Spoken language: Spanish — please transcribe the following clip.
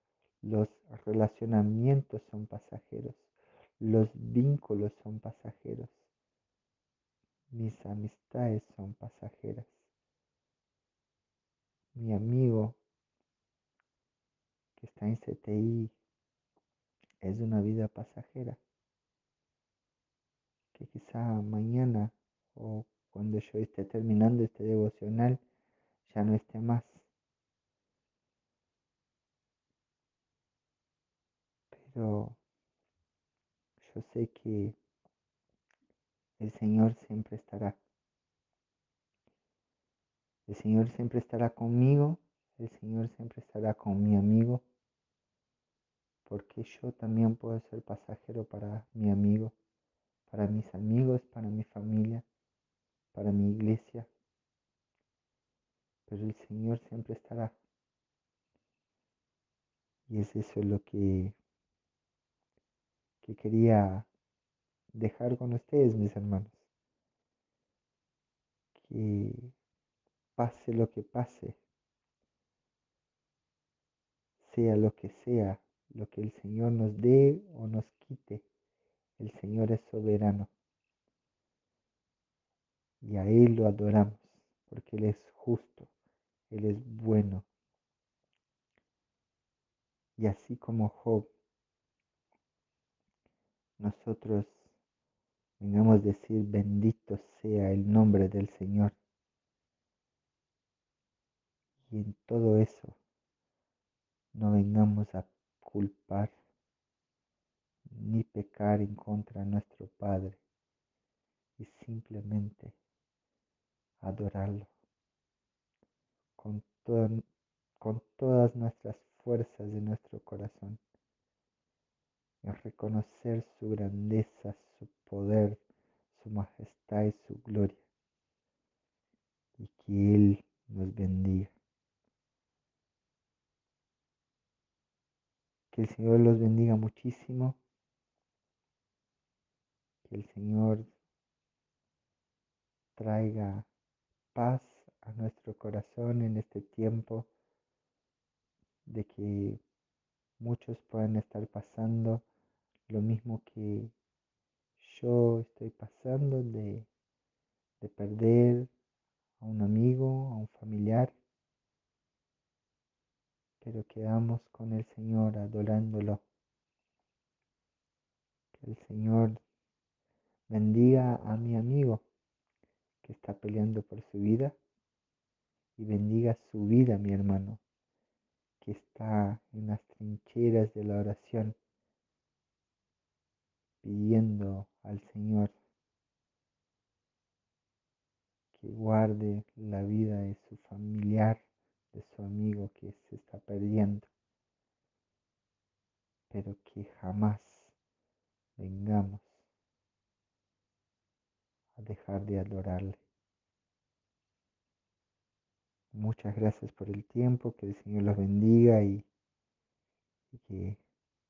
Los relacionamientos son pasajeros. Los vínculos son pasajeros. Mis amistades son pasajeras. Mi amigo que está en CTI es una vida pasajera. Que quizá mañana o cuando yo esté terminando este devocional ya no esté más. yo sé que el Señor siempre estará. El Señor siempre estará conmigo, el Señor siempre estará con mi amigo, porque yo también puedo ser pasajero para mi amigo, para mis amigos, para mi familia, para mi iglesia. Pero el Señor siempre estará. Y es eso lo que que quería dejar con ustedes, mis hermanos. Que pase lo que pase, sea lo que sea, lo que el Señor nos dé o nos quite, el Señor es soberano. Y a Él lo adoramos, porque Él es justo, Él es bueno. Y así como Job nosotros vengamos a decir bendito sea el nombre del Señor. Y en todo eso no vengamos a culpar ni pecar en contra de nuestro Padre y simplemente adorarlo con, con todas nuestras fuerzas de nuestro corazón reconocer su grandeza, su poder, su majestad y su gloria. Y que Él nos bendiga. Que el Señor los bendiga muchísimo. Que el Señor traiga paz a nuestro corazón en este tiempo de que muchos puedan estar pasando lo mismo que yo estoy pasando de, de perder a un amigo, a un familiar, pero quedamos con el Señor adorándolo. Que el Señor bendiga a mi amigo que está peleando por su vida. Y bendiga su vida, mi hermano, que está en las trincheras de la oración pidiendo al Señor que guarde la vida de su familiar, de su amigo que se está perdiendo, pero que jamás vengamos a dejar de adorarle. Muchas gracias por el tiempo, que el Señor los bendiga y, y que